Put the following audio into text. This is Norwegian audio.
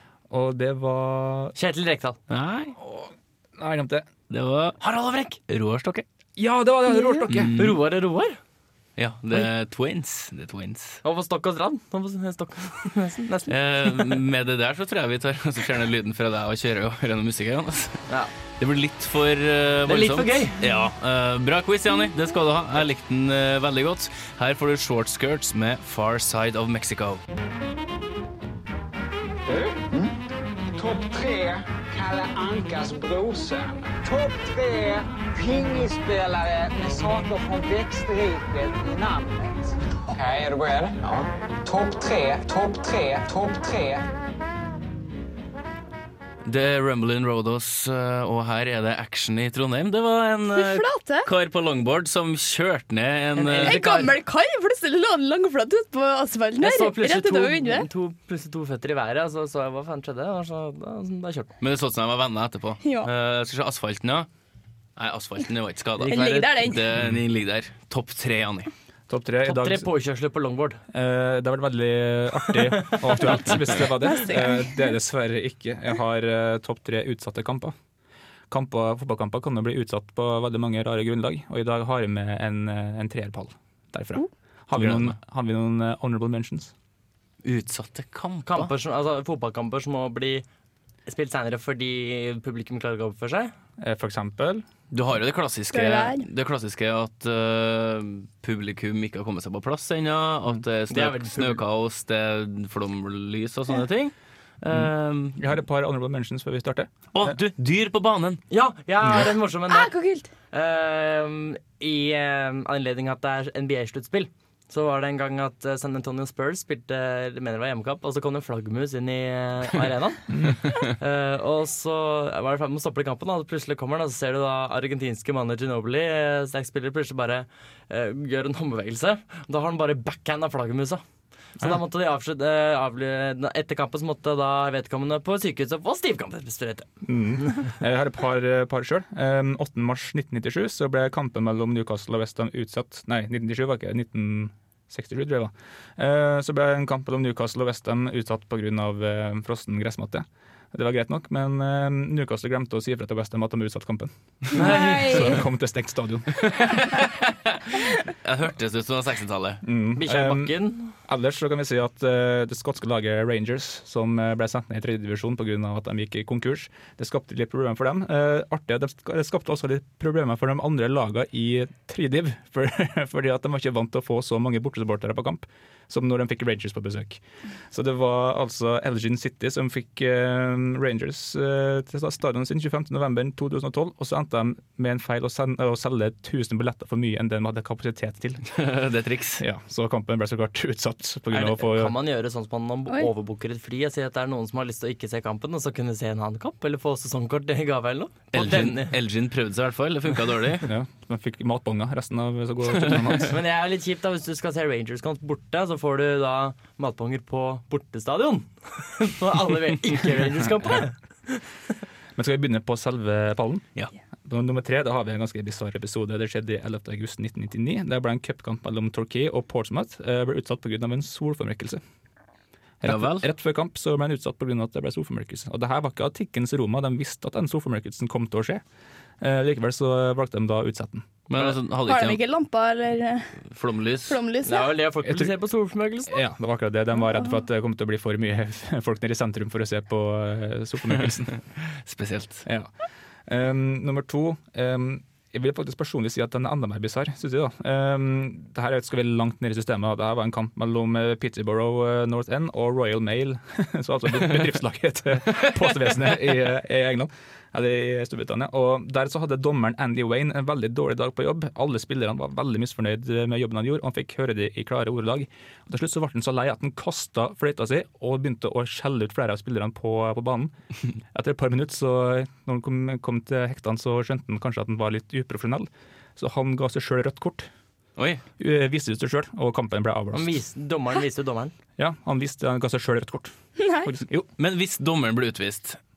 Og det var Kjetil Rekdal. Nei, Nei, jeg glemte det. det var Harald Avrekk! Roar Stokke. Ja, det var det! Roar Stokke. Roar er Roar. Ja, det er twins. Det er twins. Over stokk og strand. Over stokk. Nesten. nesten. Eh, med det der så tror jeg vi tar og så fjerner lyden fra deg og kjører over gjennom musikk. her, Jonas. Ja. Det blir litt for eh, Det er litt voldsomt. for gøy. Ja, eh, Bra quiz, Jani. Det skal du ha. Jeg likte den eh, veldig godt. Her får du Short Skirts med Far Side of Mexico. Topp tre, Kalle Ankas brorsa. Topp tre, pingisspelare med saker från växtriket i namnet. Okej, är du beredd? Ja. Topp tre, topp tre, topp tre. Det er Rumblin' Rodos, eh, og her er det action i Trondheim. Det var en Fy eh, flate! kar på longboard som kjørte ned en En eh, elg. En gammel kar! Plutselig lå han langflat ute på asfalten Jeg her. så Rett plutselig to, utover vinduet. to, plutselig to føtter i været, og så så jeg hva faen skjedde. Og så, sånn- da, da kjørte den. Men det så ut som de var venner etterpå. Ja. Eh, skal vi se asfalten, ja. Nei, asfalten den var ikke skada. Den ligger der, den. Den ligger der. Topp tre, Jani. Topp tre i Topp dag. tre påkjørsler på longboard. Eh, Det har vært veldig artig og aktuelt, hvis det var det. Eh, Det er dessverre ikke. Jeg har eh, topp tre utsatte kamper. kamper. Fotballkamper kan jo bli utsatt på veldig mange rare grunnlag, og i dag har jeg med en, eh, en treerpall derfra. Har vi noen, har vi noen eh, honorable mentions? Utsatte kamper? kamper som, altså, fotballkamper som må bli spilt senere fordi publikum klarer ikke å oppføre seg. Eh, For eksempel? Du har jo det klassiske, Skal det det klassiske at øh, publikum ikke har kommet seg på plass ennå. At det er Det snø, er vel publikum. snøkaos, det er flomlys og sånne ting. Eh, Mm. Jeg har et par honorable mentions før vi starter. Å, du! Dyr på banen! Ja, jeg har en morsom en der. kult! Ehm, I eh, anledning at det er NBA-sluttspill, så var det en gang at eh, San Antonio Spurs spilte jeg mener det var hjemmekamp, og så kom det en flaggermus inn i eh, arenaen. Eh, og så var det ferdig med å stoppe kampen, og plutselig kommer den, og så ser du da argentinske mannen Ginobili, eh, sterk spiller, plutselig bare eh, gjør en håndbevegelse. Da har han bare backhand av flaggermusa. Så da måtte de avslutte eh, avly- Etter kampen så måtte da vedkommende på sykehuset få stivkampsprøyte. Mm. Jeg har et par, eh, par sjøl. 8.3.1997 så ble kampen mellom Newcastle og Westham utsatt. Nei, 1997 var ikke det. 1967, tror jeg det var. Eh, Så ble en kamp mellom Newcastle og Westham utsatt pga. eh, frossen gressmatte. Det var greit nok, men eh, Newcastle glemte å si ifra til Westham at de hadde utsatt kampen. Nei. Så det kom til stengt stadion. Det hørtes ut som det var 60-tallet. Mm. Bikkja i Um, bakken. Ellers så kan vi si at eh, det skotske laget Rangers, som eh, ble sendt ned i tredje divisjon pga. at de gikk i konkurs, det skapte litt problemer for dem. Eh, artig, at de sk- Det skapte også litt problemer for de andre lagene i tridiv, for, fordi at de var ikke vant til å få så mange bortesupportere på kamp som når de fikk Rangers på besøk. Så det var altså Elgin City som fikk eh, Rangers eh, til stadion sin 25.11.2012, og så endte de med en feil å, sende, å selge 1000 billetter for mye enn det de hadde kapasitet til. det er triks. Ja, så kampen ble så klart utsatt på Er grunn av det, å få Kan man gjøre sånn som man Oi. overbooker et fly og sier at det er noen som har lyst til å ikke se kampen, og så kunne se en annen kamp, eller få sesongkort i gave eller noe? På Elgin, denne- Elgin prøvde seg i hvert fall. Det funka dårlig. ja, Man fikk matbonger resten av så går Men det er jo litt kjipt da, hvis du skal se Rangers-kamp borte, så får du da matponger på bortestadion. For alle vet ikke Rangers-kampen. Men skal vi begynne på selve pallen? Ja. På nummer tre da har vi en ganske bisarr episode. Det skjedde i 11. august 1999. Det ble en cupkamp mellom Torquay og Portsmouth. Eh, ble utsatt pga. en solformørkelse. Ja vel. Rett, rett før kamp så ble han utsatt pga. at det ble solformørkelse. Og det her var ikke antikkens Roma, de visste at den solformørkelsen kom til å skje. Eh, likevel så valgte de da å utsette den. Men altså, hadde Har de ikke ikke lamper eller eh, en flomlys? flomlys? Ja. det folk vil se på solformørkelsen. Ja, det var akkurat det. De var redd for at det kom til å bli for mye folk nede i sentrum for å se på eh, solformørkelsen. Spesielt. Ja. Um, nummer to um, Jeg vil faktisk personlig si at den er enda mer bisarr, syns jeg. da. Um, det her skal vi langt ned i systemet. Det her var en kamp mellom eh, Peterborough eh, North End og Royal Mail, så altså be- bedriftslaget til postvesenet i, eh, i England. Eller i Storbritannia. Og Der så hadde dommeren Andy Wayne en veldig dårlig dag på jobb. Alle spillerne var veldig misfornøyd eh, med jobben han gjorde, og han fikk høre det i klare ordelag. Og til slutt så ble han så lei at han kasta fløyta si og begynte å skjelle ut flere av spillerne på, på banen. Etter et par minutter, så, når han kom, kom til hektene, så skjønte han kanskje at han var litt uprofesjonell. Så han ga seg sjøl rødt kort. Oi. Eh, Viste det seg sjøl, og kampen ble Han avblåst. vis, dommeren viste jo dommeren. Ja, han, viste, han ga seg sjøl rødt kort. Faktisk. Jo. Men hvis dommeren blir utvist,